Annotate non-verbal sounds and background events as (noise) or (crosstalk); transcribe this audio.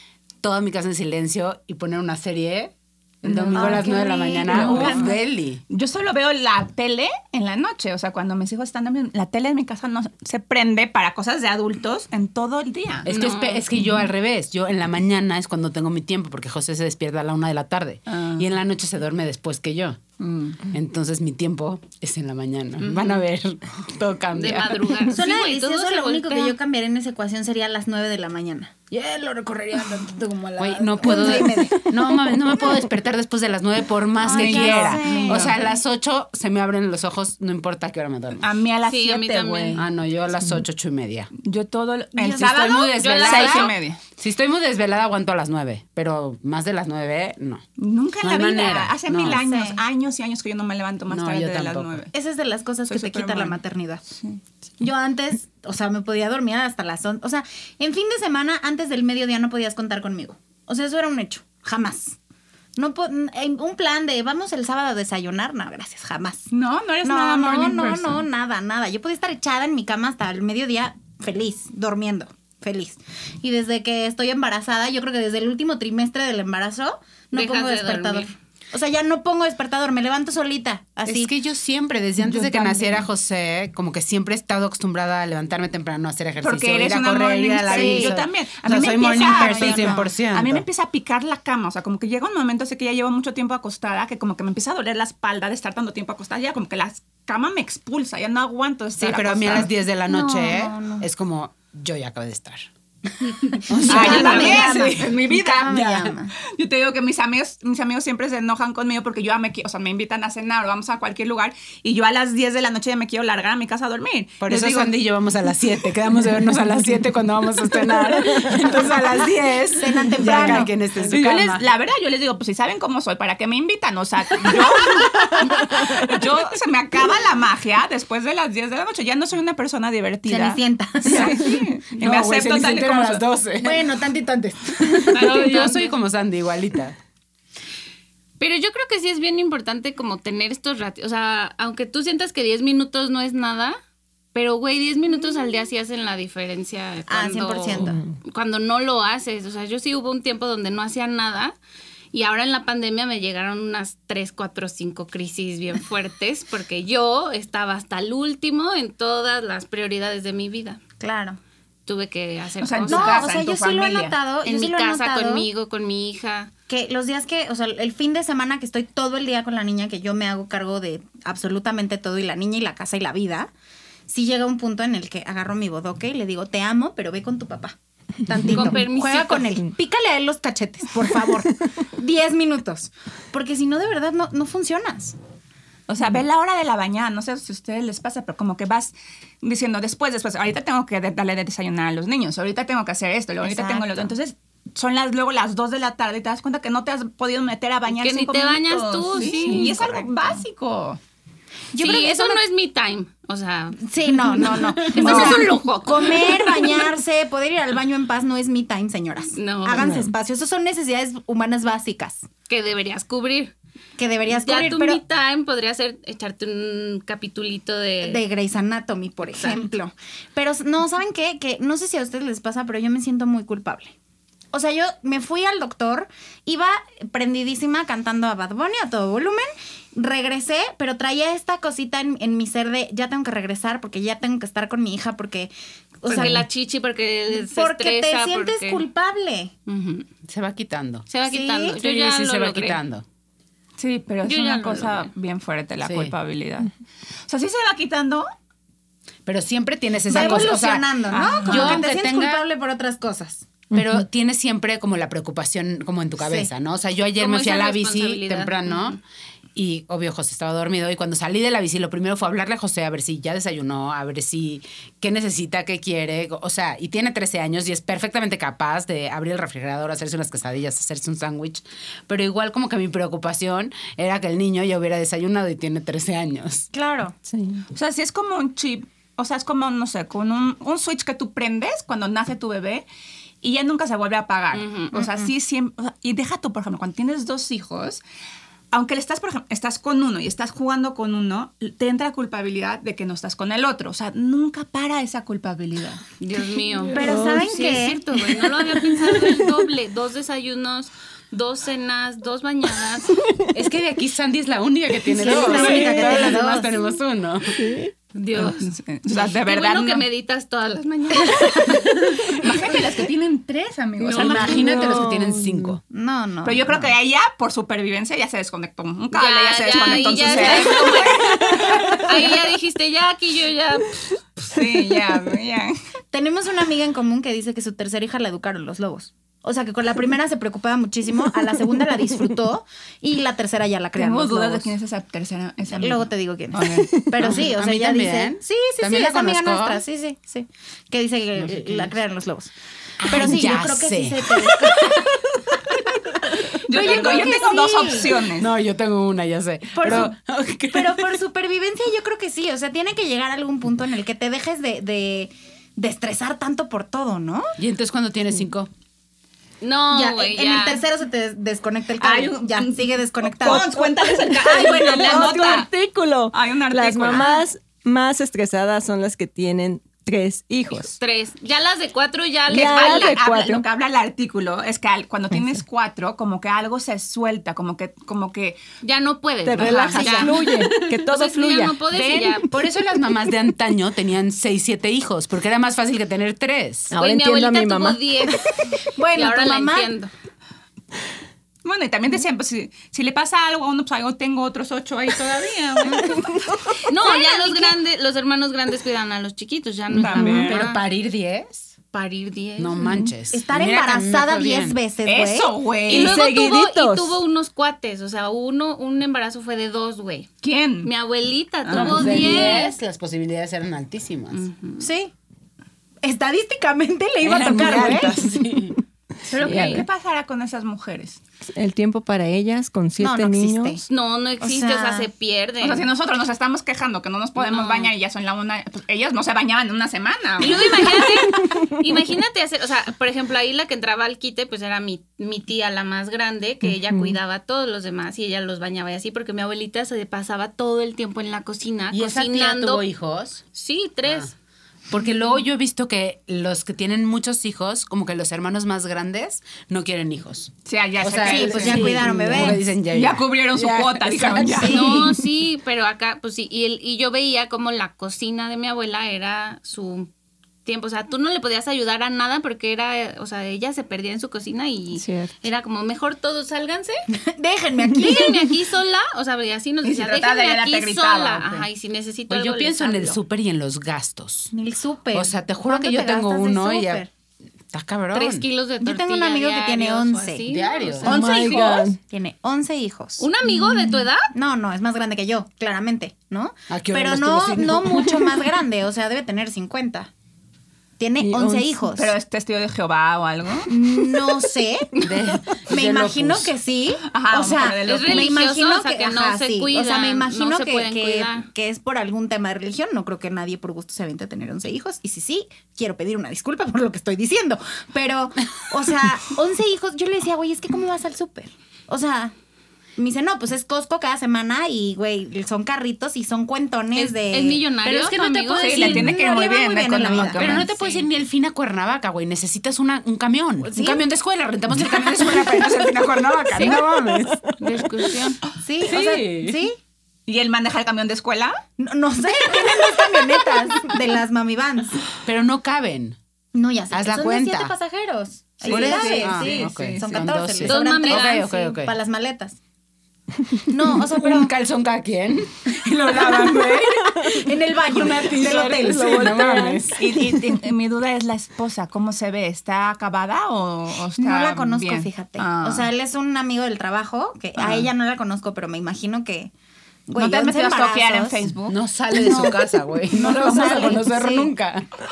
toda mi casa en silencio y poner una serie el domingo a Ay, las qué 9 de la rico. mañana. Uf, Ajá. deli. Yo solo veo la tele en la noche, o sea, cuando mis hijos están dormidos, la tele en mi casa no se prende para cosas de adultos en todo el día. Es que, es, pe- es que yo al revés, yo en la mañana es cuando tengo mi tiempo porque José se despierta a la una de la tarde y en la noche se duerme después que yo. Entonces mi tiempo es en la mañana. Van a ver, todo cambia. de madrugada. (laughs) Suena Sí, güey, todo delicioso, se lo único que voltea. yo cambiaría en esa ecuación sería las 9 de la mañana. Y él lo recorrería tanto como a la Güey, no puedo. once y media. (laughs) No mames, no me puedo despertar después de las nueve por más Ay, que ya quiera. sé. O sea, a las ocho se me abren los ojos, no importa a qué hora me duerma. A mí a las Sí, a mí 7, también. güey. Ah, no, yo a las ocho, ocho y media. Yo todo el, Si el estoy sábado muy yo a desvelada. las seis y media. Si estoy muy desvelada, aguanto a las nueve. Pero más de las nueve, no. Nunca No en la hay vida. manera. Hace No. mil años, Sí. años y años que yo no me levanto más No, tarde yo de las tampoco. nueve. Esa es de las cosas Soy que te quita la Superwoman. maternidad. Yo antes, o sea, me podía dormir hasta las 11. O sea, en fin de semana, antes del mediodía no podías contar conmigo. O sea, eso era un hecho. Jamás. No po- en un plan de vamos el sábado a desayunar, no, gracias, jamás. No, no eres No, nada no, morning no, person. no, nada, nada. Yo podía estar echada en mi cama hasta el mediodía feliz, durmiendo, feliz. Y desde que estoy embarazada, yo creo que desde el último trimestre del embarazo, no Dejas pongo de despertador. dormir. o sea, ya no pongo despertador, me levanto solita, así. Es que yo siempre, desde antes Yo de que también. naciera José, como que siempre he estado acostumbrada a levantarme temprano, a hacer ejercicio, Porque eres ir a una correr, ir a morning la sí, bici. Yo también. O sea, soy empieza- morning Ay, person no. 100%. A mí me empieza a picar la cama. O sea, como que llega un momento, sé que ya llevo mucho tiempo acostada, que como que me empieza a doler la espalda de estar tanto tiempo acostada. Ya como que la cama me expulsa, ya no aguanto Sí, estar pero a mí a acostada. las 10 de la noche No, no, no. es como, yo ya acabo de estar. Ah, yo cama me también, llama. sí, en mi Mi vida. cama me Ya. llama. Yo te digo que mis amigos, mis amigos siempre se enojan conmigo porque yo ya me, qui- o sea, me invitan a cenar o vamos a cualquier lugar y yo a las 10 de la noche ya me quiero largar a mi casa a dormir. Por Les eso digo, Sandy y yo vamos a las 7. Quedamos de vernos a las 7 cuando vamos a cenar. Entonces a las 10. Cenan ya temprano. cada quien está en este su yo cama. les- la verdad, yo les digo, pues si saben cómo soy, ¿para qué me invitan? O sea, yo, (laughs) yo se me acaba la magia después de las 10 de la noche. Ya no soy una persona Se divertida. me (laughs) sienta. (laughs) Sí, y me güey, acepto se tal y dicen que como eran soy. las 12. Bueno, tantito antes. (laughs) Yo, yo soy como Sandy, igualita. Pero yo creo que sí es bien importante como tener estos ratios. O sea, aunque tú sientas que 10 minutos no es nada, pero güey, 10 minutos al día sí hacen la diferencia. Ah, Cuando, 100%. Cuando no lo haces. O sea, yo sí hubo un tiempo donde no hacía nada. Y ahora en la pandemia me llegaron unas 3, 4, 5 (laughs) crisis bien fuertes porque yo estaba hasta el último en todas las prioridades de mi vida. Claro. Tuve que hacer O sea, en tu No, cosas. casa, o sea, en tu yo sí lo he familia. notado. en yo sí mi lo he casa, notado conmigo, con mi hija. Que los días que, o sea, el fin de semana que estoy todo el día con la niña, que yo me hago cargo de absolutamente todo, y la niña y la casa y la vida, sí llega un punto en el que agarro mi bodoque y le digo, te amo, pero ve con tu (laughs) papá. Tantito. Con permisito. Juega con él. Pícale a él los cachetes, por (laughs) favor. Diez minutos. Porque si no, de verdad, no, no funcionas. O sea, ve la hora de la bañada, no sé si a ustedes les pasa, pero como que vas diciendo después, después, ahorita tengo que de- darle de desayunar a los niños, ahorita tengo que hacer esto, luego ahorita tengo lo Exacto. Entonces, son las luego las 2 de la tarde y te das cuenta que no te has podido meter a bañar. Que ni cinco te bañas minutos. tú, sí, Y es algo correcto. básico. Yo sí, creo que eso eso no es mi time. O sea, Sí, no, no, (laughs) no. Eso O sí es sea, un lujo. Comer, bañarse, poder ir al baño en paz no es mi time, señoras. No. Háganse No. espacio. Esas son necesidades humanas básicas que deberías cubrir. que deberías Ya cubrir, tu pero me time podría ser echarte un capitulito de... de Grey's Anatomy, por ejemplo. Pero no, ¿saben qué? Que no sé si a ustedes les pasa, pero yo me siento muy culpable. O sea, yo me fui al doctor, iba prendidísima cantando a Bad Bunny a todo volumen, regresé, pero traía esta cosita en, en mi ser de ya tengo que regresar porque ya tengo que estar con mi hija porque, o porque sea, la chichi, porque se porque te estresa, sientes porque- culpable. Ujú. Se va quitando. Se va Sí, quitando. Yo Sí, ya sí, lo se va logré. quitando. Sí, pero es Yo ya una no lo cosa logré. bien fuerte la Sí. culpabilidad. O sea, sí se va quitando. Pero siempre tienes Va esa cosa. o sea, evolucionando, ajá. ¿no? Como yo que te aunque sientes tenga- culpable por otras cosas. Pero tienes siempre como la preocupación como en tu cabeza, ¿no? O sea, yo ayer Como me fui a esa la bici responsabilidad. temprano y obvio José estaba dormido y cuando salí de la bici lo primero fue hablarle a José a ver si ya desayunó, a ver si qué necesita, qué quiere, o sea, y tiene 13 años y es perfectamente capaz de abrir el refrigerador, hacerse unas quesadillas, hacerse un sándwich, pero igual como que mi preocupación era que el niño ya hubiera desayunado y tiene 13 años. Claro. O sea, sí es como un chip. O sea, es como, no sé, con un, un switch que tú prendes cuando nace tu bebé y ya nunca se vuelve a apagar. o sea, sí siempre. o sea, y deja tú, por ejemplo, cuando tienes dos hijos, aunque le estás, por ejemplo, estás con uno y estás jugando con uno, te entra culpabilidad de que no estás con el otro. O sea, nunca para esa culpabilidad. Dios mío. (laughs) Pero ¿saben Oh, sí, qué? es cierto, güey. No lo había pensado el (laughs) doble. Dos desayunos, dos cenas, dos (laughs) bañadas. Es que de aquí Sandy es la única que tiene Sí, dos. es la única que Todas tiene las dos. demás tenemos uno. (laughs) Dios. O sea, de Qué verdad. bueno que no. meditas todas las (laughs) mañanas. Imagínate las que tienen tres, amigos. O sea, imagínate los que tienen cinco. No, no. Pero yo creo que ella, por supervivencia, ya se desconectó. Un cable ya, se y desconectó en su ya cerebro. estás como- Ahí ya dijiste, ya aquí yo ya... Sí, ya, ya. (laughs) Tenemos una amiga en común que dice que su tercera hija la educaron los lobos. O sea, que con la primera se preocupaba muchísimo, a la segunda la disfrutó y la tercera ya la crearon Tengo los dudas de lobos. quién es esa tercera. Esa Luego amiga. te digo quién es. Ok. Pero sí, o ¿A sea, mí ella también? dice. Sí, sí, sí, ¿También la es amiga conozco? nuestra. Sí, sí, sí. Que dice que la crearon los lobos. Ah, (laughs) Pero sí, yo ya creo que sí sé. se te- Yo Pero yo tengo, creo yo que tengo sí. dos opciones. No, yo tengo una, ya sé. Por pero, (laughs) su- pero por supervivencia yo creo que sí. O sea, tiene que llegar a algún punto en el que te dejes de, de, de estresar tanto por todo, ¿no? ¿Y entonces cuando tienes cinco? Ya, No, güey. en ya. el tercero se te des- desconecta el Ay, cable. un- ya, sigue desconectado. Cons, cuéntales el (laughs) caso. Ay, bueno, la Cons, Hay un nota. artículo. Hay un Las artículo. mamás más estresadas son las que tienen tres hijos. Tres. Ya las de cuatro ya les Ya Habla- las de baila. habla- cuatro. lo que habla el artículo es que al- cuando tienes cuatro, como que algo se suelta, como que, como que Ya no puedes. Te ¿no? relajas, Ya. fluye, que todo Entonces, tú fluya. Ya no puedes y ¿Ven? ya. Por eso las mamás de antaño tenían seis, siete hijos, porque era más fácil que tener tres. Ahora Güey, mi entiendo a abuelita mi tuvo mamá. (laughs) diez. Bueno, y ahora tu la mamá- entiendo. Bueno, y también decían, pues si, si le pasa algo a uno, pues yo tengo otros ocho ahí todavía. güey. (laughs) No, ya los grandes, los hermanos grandes cuidan a los chiquitos, ya no es También. Ah. tan- Pero parir diez. parir 10. No manches. Mm. Estar Mira que a mí me embarazada fue 10 bien. veces, güey. Eso, güey. y luego tuvo, seguiditos. y tuvo unos cuates, o sea, uno, un embarazo fue de dos, güey. ¿Quién? Mi abuelita No, tuvo pues de 10. diez, Las posibilidades eran altísimas. Sí. Estadísticamente le iba a Eran muy tocar, ¿eh? güey. altas, (laughs) sí. ¿Pero Sí, qué, a ver. qué pasará con esas mujeres? El tiempo para ellas con siete no existe. niños. No, no existe, o sea, sea- se pierde. O sea, si nosotros nos estamos quejando que no nos podemos No. bañar y ya son la una, pues ellas no se bañaban en una semana. Y luego imagínate, imagínate hacer, o sea, por ejemplo, ahí la que entraba al quite, pues era mi, mi tía, la más grande, que ella cuidaba a todos los demás y ella los bañaba y así, porque mi abuelita se pasaba todo el tiempo en la cocina, ¿Y esa tía cocinando. tuvo Ah. hijos? sí, tres. Porque luego yo he visto que los que tienen muchos hijos, como que los hermanos más grandes, no quieren hijos. Sí, ya O se sea, crece. Sí, pues ya cuidaron Como que bebé. dicen, ya, Ya ya. cubrieron su cuota, dijeron ya. No, sí, pero acá, pues sí, y, el- y yo veía como la cocina de mi abuela era su tiempo, o sea, tú no le podías ayudar a nada porque era, o sea, ella se perdía en su cocina y Cierto. era como, mejor (laughs) todos sálganse, (laughs) Déjenme aquí. déjenme aquí sola, o sea, y así nos Y si decía, trataba de déjenme ayudar, aquí te gritaba, sola, ok. ajá, y si necesito Pues yo algo, pienso les en el hablo. súper y en los gastos. Ni el súper. O sea, te juro ¿Cuánto que yo te tengo gastas del uno y ya. súper? Está cabrón. Tres kilos de Yo tortilla tengo un amigo que tiene diarios o 11. así, Diarios. o sea, Oh my ¿Once hijos? God. Tiene 11 hijos. ¿Un amigo de tu edad? No, no, es más grande que yo, claramente, ¿no? ¿A qué hora Pero los no, tuvo, si no no? mucho más grande, o sea, debe tener 50. Tiene Y 11, 11, hijos. ¿Pero es testigo de Jehová o algo? no sé. (laughs) De- (laughs) Me de imagino locus. que sí. Ajá, o vamos a sea, ver de locus. me Es religioso, imagino o sea, que no se O sea, me cuidan, imagino no se que, pueden que, cuidar. que es por algún tema de religión. No creo que nadie por gusto se aviente a tener 11 hijos. Y si sí, quiero pedir una disculpa por lo que estoy diciendo. Pero, o (laughs) sea, 11 hijos, yo le decía, güey, es que ¿cómo vas al súper? O sea... Me dice, no, pues es Costco cada semana y, güey, son carritos y son cuentones Es, de... es millonario. Pero es que tu no te amigo? puedo Sí, Sí, le decir- tiene que ir no muy le va bien muy bien en la vida. Pero no económicamente. te puedes ir ni el fin a Cuernavaca, güey. Necesitas una, un camión. Pues Sí. Un camión de escuela. Rentamos el camión de escuela para irnos al fin a Cuernavaca. No mames. Discusión. Sí, o sea, sí. ¿Y él maneja el camión de escuela? No, no sé, (laughs) tienen dos camionetas de las mami vans. Pero no caben. No, ya sé. Haz que la son cuenta. de siete pasajeros. Sí, Ahí sí, cabe, sí, Ah, sí, sí, ok, sí, Son son 14. 12. les sobran Dos tres, mamigas, sí, ok, ok. Para las (laughs) maletas. No, o sea, pero un calzón cada quien. Y lo lavan, (laughs) güey. en el baño del hotel. Sí, no mames. Y, y- y mi duda es la esposa, ¿cómo se ve? ¿Está acabada o, o está No la conozco, bien? fíjate. Ah. O sea, él es un amigo del trabajo, que a ella no la conozco, pero me imagino que... güey, ¿no te has 11 metido a stalkear en embarazos. (laughs) Facebook? No sale de su casa, güey. No (laughs) lo vamos a sale, conocer sí. nunca.